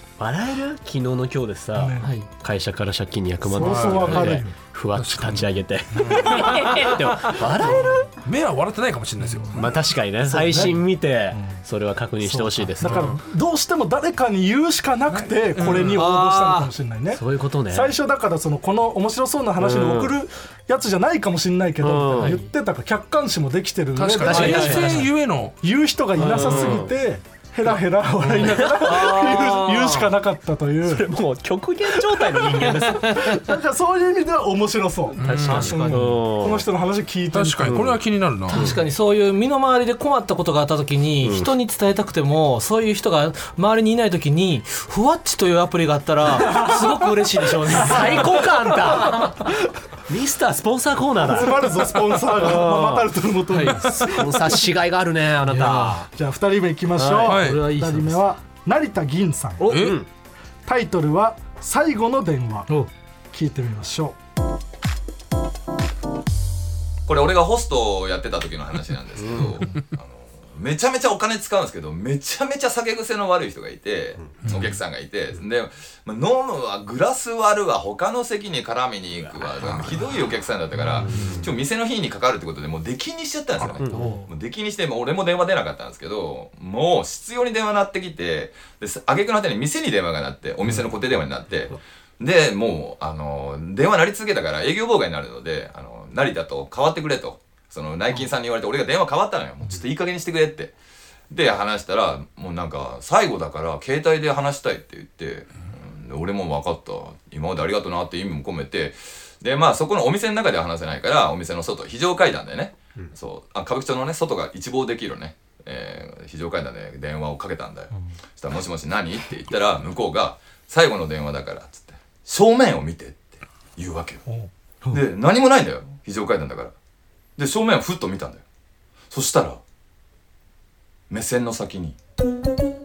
笑える昨日の今日でさ、ねはい会社から借金200万そうそうわかるよふわっと立ち上げて でも笑える目は笑ってないかもしれないですよまあ確かにね最新見てそれは確認してほしいですだねからどうしても誰かに言うしかなくてこれに応募したのかもしれないねそういうことね最初だからそのこの面白そうな話に送るやつじゃないかもしれないけどうん言ってたから客観視もできてる上確でかに確優かに先ゆえの言う人がいなさすぎてヘラヘラ笑いながら言う言うしかなかったというもう極限状態の人間です なんかそういう意味では面白そう確かうんこの人の話聞いてみて確かにこれは気になるな確かにそういう身の回りで困ったことがあった時に人に伝えたくてもそういう人が周りにいない時にふわっちというアプリがあったらすごく嬉しいでしょうね最高かあんたミスタースポンサーコーナーだ集まるぞスポンサーがママタルトのもとにスポンサーしがいがあるねあなたじゃあ2人目いきましょうはいこれはいい2人目は成田銀さんおえうんタイトルは「最後の電話」聞いてみましょこれ俺がホストをやってた時の話なんですけど、あのめちゃめちゃお金使うんですけどめちゃめちゃ酒癖の悪い人がいて、お客さんがいてで、まあ飲むわグラス割るわ他の席に絡みに行くわひどいお客さんだったからちょ店の日にかかるってことでもう出禁にしちゃったんですよね、もう出禁にしてもう俺も電話出なかったんですけどもう必要に電話鳴ってきてでさ挙句の果てに店に電話が鳴ってお店の固定電話になって。でもうあの電話鳴り続けたから営業妨害になるのであの成田と変わってくれとその内勤さんに言われて俺が電話変わったのよもうちょっといい加減にしてくれってで話したらもうなんか最後だから携帯で話したいって言って、うんで俺も分かった今までありがとなって意味も込めてでまあそこのお店の中では話せないからお店の外非常階段でね、そうあ歌舞伎町のね外が一望できるね、えー非常階段で電話をかけたんだよ、そしたら「もしもし何?」って言ったら向こうが「最後の電話だから」っつって「正面を見て」って言うわけよで何もないんだよ非常階段だからで正面をふっと見たんだよそしたら目線の先に